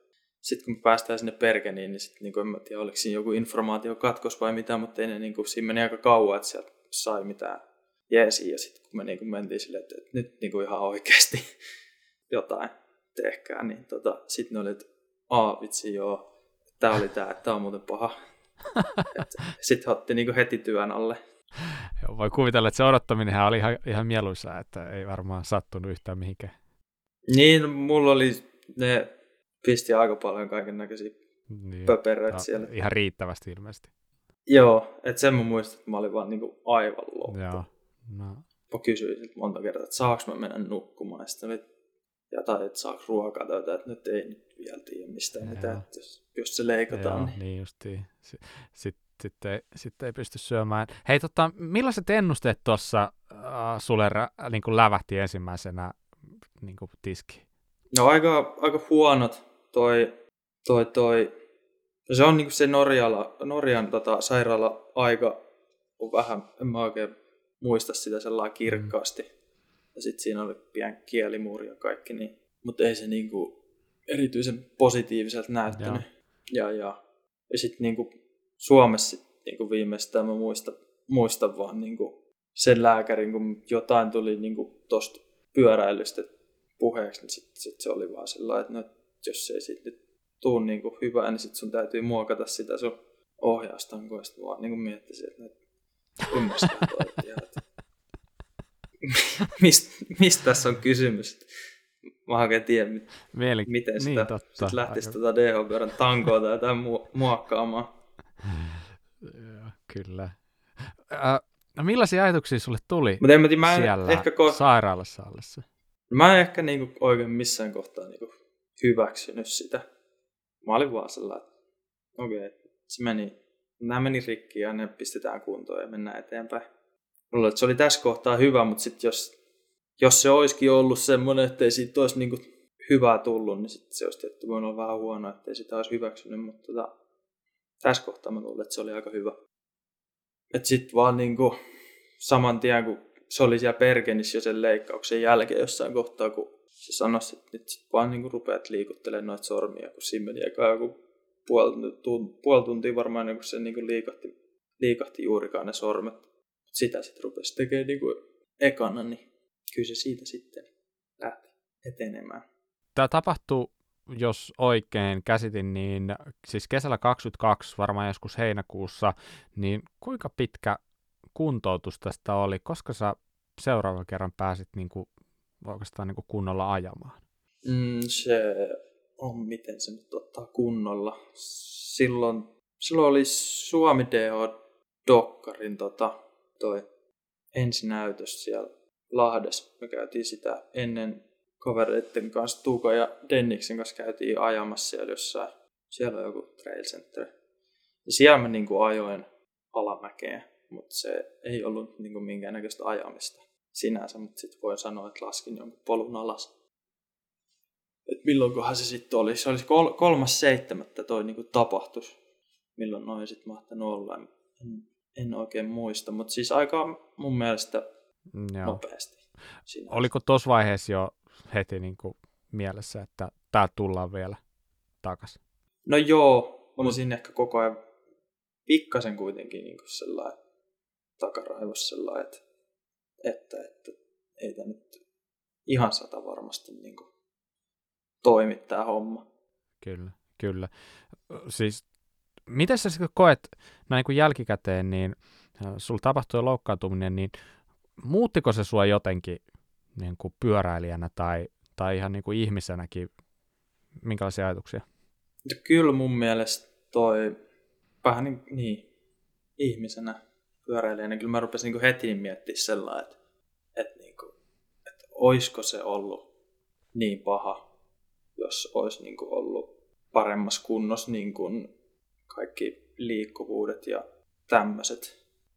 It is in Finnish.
sitten kun me päästään sinne Pergeniin, niin sitten niin en mä tiedä, oliko siinä joku informaatio katkos vai mitä, mutta ei ne, niin kuin, siinä meni aika kauan, että sieltä sai mitään jeesiä. Ja sitten kun me niin kuin mentiin silleen, että, että nyt niin kuin ihan oikeasti jotain tehkää, niin tota, sitten ne oli, että aa vitsi joo, tää oli tää, tää on muuten paha. Sitten otti niinku heti työn alle. Joo, voi kuvitella, että se odottaminen oli ihan, ihan mieluisaa, että ei varmaan sattunut yhtään mihinkään. Niin, mulla oli, ne pisti aika paljon kaiken näköisiä niin, pöperöitä no, siellä. Ihan riittävästi ilmeisesti. Joo, että sen mä muistan, että mä olin vaan niinku aivan loppu. Joo, no. Mä kysyin monta kertaa, että saaks mä mennä nukkumaan. Ja sitten oli, jotain, että saako ruokaa tai jotain, että nyt ei nyt vielä tiedä mistään Joo. mitään, että jos, jos se leikataan. Joo, niin, niin justiin. Sitten sit, sit ei, sit ei pysty syömään. Hei, tota, millaiset ennusteet tuossa äh, sulle niin kuin lävähti ensimmäisenä niin kuin tiski? No aika, aika huonot toi, toi, toi. Se on niin se Norjala, Norjan tota, sairaala-aika on vähän, en mä oikein muista sitä sellainen kirkkaasti. Mm ja sitten siinä oli pieni kielimuuri ja kaikki, niin, mutta ei se niinku erityisen positiiviselta näyttänyt. Ja, ja, ja sitten niinku Suomessa sit, niinku viimeistään mä muistan, muistan vaan niinku sen lääkärin, kun jotain tuli niinku tosta pyöräilystä puheeksi, niin sitten sit se oli vaan sellainen, että no, jos ei siitä nyt tuu niinku hyvää, niin sitten sun täytyy muokata sitä sun ohjaustankoa. Sitten vaan niinku miettisin, että ymmärstää toi, että mistä mist tässä on kysymys? Mä oikein tiedä, Mieli... miten niin, sitä niin, sit lähtisi Aika... tuota DH-pyörän tankoa tai jotain mu- muokkaamaan. Kyllä. Äh, no millaisia ajatuksia sulle tuli Mutta en mä, tiedä, mä en siellä ehkä ko- sairaalassa ollessa? Mä en ehkä niinku oikein missään kohtaa niinku hyväksynyt sitä. Mä olin vaan sellainen, että okei, okay, se meni, nämä meni rikki ja ne pistetään kuntoon ja mennään eteenpäin luulen, että se oli tässä kohtaa hyvä, mutta sitten jos, jos se olisikin ollut semmoinen, että ei siitä olisi niin hyvää tullut, niin sitten se olisi tietty voinut olla vähän huono, että ei sitä olisi hyväksynyt, mutta tota, tässä kohtaa mä luulen, että se oli aika hyvä. Että sitten vaan niin kuin, saman tien, kun se oli siellä Perkenissä jo sen leikkauksen jälkeen jossain kohtaa, kun se sanoi, että nyt sit vaan niin rupeat liikuttelemaan noita sormia, kun siinä meni eka joku puoli, puoli tuntia varmaan, niin kun se niin kuin liikahti, liikahti juurikaan ne sormet sitä sitten rupesi tekemään niin kuin ekana, niin kyllä se siitä sitten lähti etenemään. Tämä tapahtui, jos oikein käsitin, niin siis kesällä 22, varmaan joskus heinäkuussa, niin kuinka pitkä kuntoutus tästä oli? Koska sä seuraavan kerran pääsit niin kuin, oikeastaan niin kuin kunnolla ajamaan? Mm, se on, miten se nyt ottaa kunnolla. Silloin, silloin oli Suomi DH Dokkarin tota, toi ensinäytös siellä Lahdessa. Me käytiin sitä ennen kavereiden kanssa, Tuuka ja Denniksen kanssa käytiin ajamassa siellä jossain. Siellä on joku trail center. Ja siellä mä niin kuin ajoin alamäkeen, mutta se ei ollut niin kuin minkäännäköistä ajamista sinänsä, mutta sitten voin sanoa, että laskin jonkun polun alas. Et milloinkohan se sitten oli? Se olisi kol- kolmas seitsemättä toi niin tapahtus. Milloin noin sitten mahtanut olla. En en oikein muista, mutta siis aika mun mielestä Joo. nopeasti. Siinä Oliko tuossa vaiheessa jo heti niin kuin mielessä, että tää tullaan vielä takaisin? No joo, oli siinä ehkä koko ajan pikkasen kuitenkin niin kuin sellainen takaraivossa sellainen, että, että, että ei tämä nyt ihan sata varmasti niin kuin toimi tämä homma. Kyllä, kyllä. Siis, miten sä sitten koet näin kuin jälkikäteen, niin äh, sulla tapahtui loukkaantuminen, niin muuttiko se sua jotenkin niin kuin pyöräilijänä tai, tai ihan niin kuin ihmisenäkin? Minkälaisia ajatuksia? Ja kyllä mun mielestä toi vähän niin, niin ihmisenä pyöräilijänä, kyllä mä rupesin niin heti miettimään sellainen, että, että, niin kuin, että oisko se ollut niin paha, jos olisi niin kuin ollut paremmassa kunnossa niin kuin kaikki liikkuvuudet ja tämmöiset.